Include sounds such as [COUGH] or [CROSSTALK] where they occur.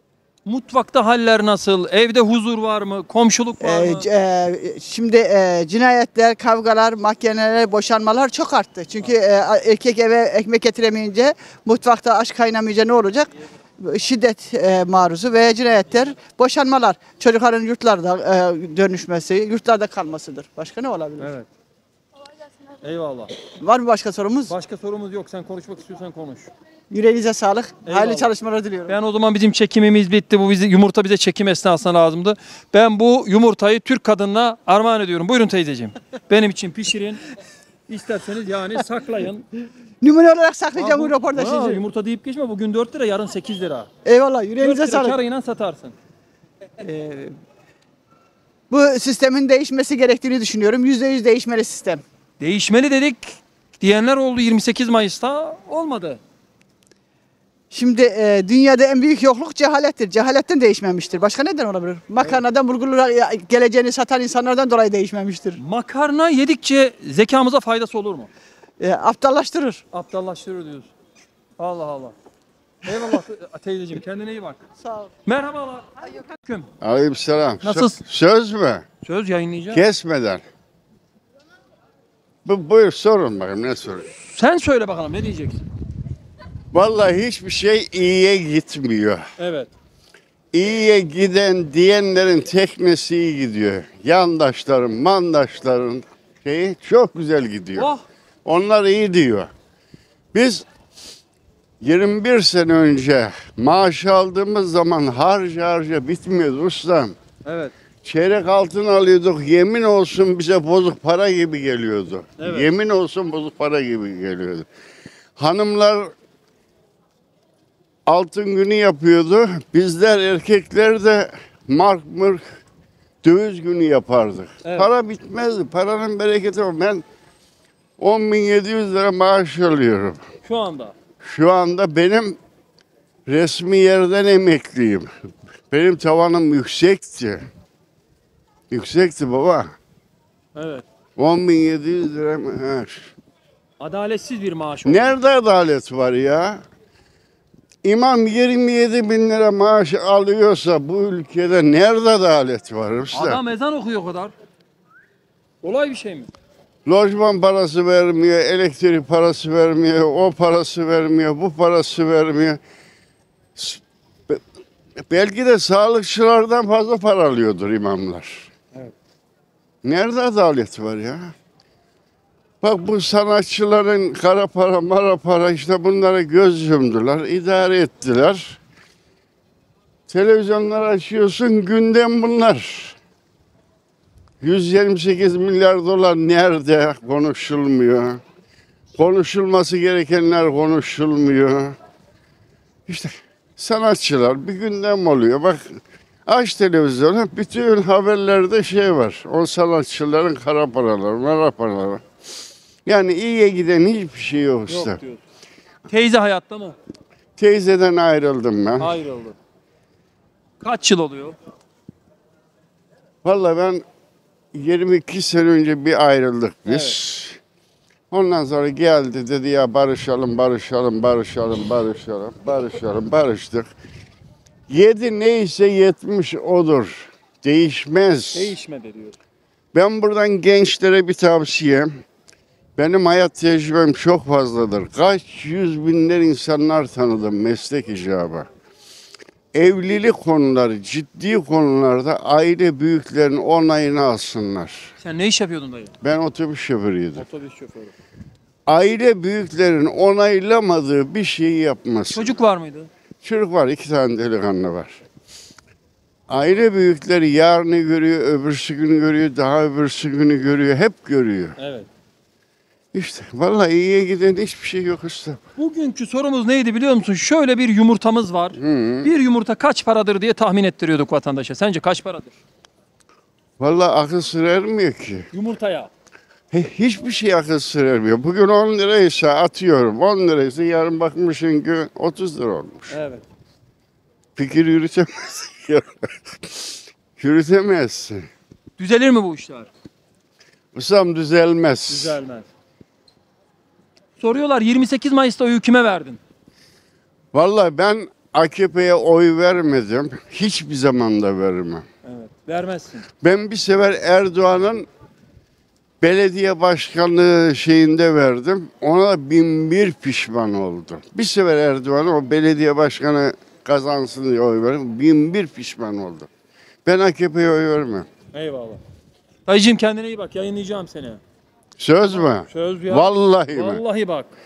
Mutfakta haller nasıl? Evde huzur var mı? Komşuluk var E, mı? c- e, şimdi e, cinayetler, kavgalar, mahkemeler, boşanmalar çok arttı. Çünkü e, erkek eve ekmek getiremeyince, mutfakta aşk kaynamayınca ne olacak? Şiddet e, maruzu ve cinayetler, boşanmalar. Çocukların yurtlarda e, dönüşmesi, yurtlarda kalmasıdır. Başka ne olabilir? Evet. Eyvallah. Var mı başka sorumuz? Başka sorumuz yok. Sen konuşmak istiyorsan konuş. Yüreğinize sağlık. Eyvallah. Hayırlı çalışmalar diliyorum. Ben o zaman bizim çekimimiz bitti. Bu bizi, yumurta bize çekim esnasında lazımdı. Ben bu yumurtayı Türk kadınına armağan ediyorum. Buyurun teyzeciğim. Benim için pişirin. İsterseniz yani saklayın. [LAUGHS] Numune olarak saklayacağım Aa, bu röportajı. aa, yumurta deyip geçme. Bugün 4 lira, yarın 8 lira. Eyvallah. 4 Yüreğinize lira sağlık. karıyla satarsın. Bu sistemin değişmesi gerektiğini düşünüyorum. %100 değişmeli sistem. Değişmeli dedik. Diyenler oldu 28 Mayıs'ta. Olmadı. Şimdi e, dünyada en büyük yokluk cehalettir. Cehaletten değişmemiştir. Başka neden olabilir? Makarnadan burgulura geleceğini satan insanlardan dolayı değişmemiştir. Makarna yedikçe zekamıza faydası olur mu? E, aptallaştırır. Aptallaştırır diyoruz. Allah Allah. Eyvallah [LAUGHS] teyzeciğim kendine iyi bak. Sağ ol. Merhabalar. Aleyküm. Aleykümselam. Nasılsın? Sö- Söz mü? Söz yayınlayacağım. Kesmeden. Bu, buyur sorun bakayım ne sorun. Sen söyle bakalım ne diyeceksin? Vallahi hiçbir şey iyiye gitmiyor. Evet. İyiye giden diyenlerin teknesi iyi gidiyor. Yandaşların, mandaşların şeyi çok güzel gidiyor. Oh. Onlar iyi diyor. Biz 21 sene önce maaş aldığımız zaman harca harca bitmiyordu ustam. Evet. Çeyrek altın alıyorduk. Yemin olsun bize bozuk para gibi geliyordu. Evet. Yemin olsun bozuk para gibi geliyordu. Hanımlar altın günü yapıyordu. Bizler erkekler de mark mırk döviz günü yapardık. Evet. Para bitmezdi. Paranın bereketi var. Ben 10.700 lira maaş alıyorum. Şu anda. Şu anda benim resmi yerden emekliyim. Benim tavanım yüksekti. Yüksekti baba. Evet. 10.700 lira maaş. Adaletsiz bir maaş oldu. Nerede adalet var ya? İmam 27 bin lira maaş alıyorsa bu ülkede nerede adalet var usta? Adam ezan okuyor o kadar. Olay bir şey mi? Lojman parası vermiyor, elektrik parası vermiyor, o parası vermiyor, bu parası vermiyor. S- be- Belki de sağlıkçılardan fazla para alıyordur imamlar. Nerede adalet var ya? Bak bu sanatçıların kara para, mara para işte bunlara göz yumdular, idare ettiler. Televizyonlar açıyorsun gündem bunlar. 128 milyar dolar nerede konuşulmuyor. Konuşulması gerekenler konuşulmuyor. İşte sanatçılar bir gündem oluyor. Bak aç televizyonu bütün haberlerde şey var. O sanatçıların kara paraları, mara paraları. Yani iyiye giden hiçbir şey yok usta. Yok diyorsun. Teyze hayatta mı? Teyzeden ayrıldım ben. Ayrıldı. Kaç yıl oluyor? Vallahi ben 22 sene önce bir ayrıldık biz. Ondan sonra geldi dedi ya barışalım, barışalım, barışalım, barışalım, barışalım, barıştık. Yedi neyse yetmiş odur. Değişmez. Değişmedi diyor. Ben buradan gençlere bir tavsiyem. Benim hayat tecrübem çok fazladır. Kaç yüz binler insanlar tanıdım meslek icabı. Evlilik konuları, ciddi konularda aile büyüklerin onayını alsınlar. Sen ne iş yapıyordun dayı? Ben otobüs şoförüydüm. Otobüs şoförü. Aile büyüklerin onaylamadığı bir şeyi yapmasın. Çocuk var mıydı? Çocuk var, iki tane delikanlı var. Aile büyükleri yarını görüyor, öbürsü günü görüyor, daha öbürsü günü görüyor, hep görüyor. Evet. İşte vallahi iyiye giden hiçbir şey yok usta. Bugünkü sorumuz neydi biliyor musun? Şöyle bir yumurtamız var. Bir yumurta kaç paradır diye tahmin ettiriyorduk vatandaşa. Sence kaç paradır? Vallahi akıl sır ermiyor ki. Yumurtaya. Hiçbir şey akıl ermiyor. Bugün 10 liraysa atıyorum. 10 liraysa yarın bakmışsın ki 30 lira olmuş. Evet. Fikir yürütemezsin. [LAUGHS] Yürütemezsin. Düzelir mi bu işler? Usam düzelmez. Düzelmez. Soruyorlar 28 Mayıs'ta oyu kime verdin? Vallahi ben AKP'ye oy vermedim. Hiçbir zaman da vermem. Evet. Vermezsin. Ben bir sefer Erdoğan'ın belediye başkanlığı şeyinde verdim. Ona bin bir pişman oldum. Bir sefer Erdoğan'a o belediye başkanı kazansın diye oy verdim. Bin bir pişman oldum. Ben AKP'ye oy vermem. Eyvallah. Dayıcığım kendine iyi bak. Yayınlayacağım seni. Söz mü? Söz ya. Vallahi mi? Vallahi bak.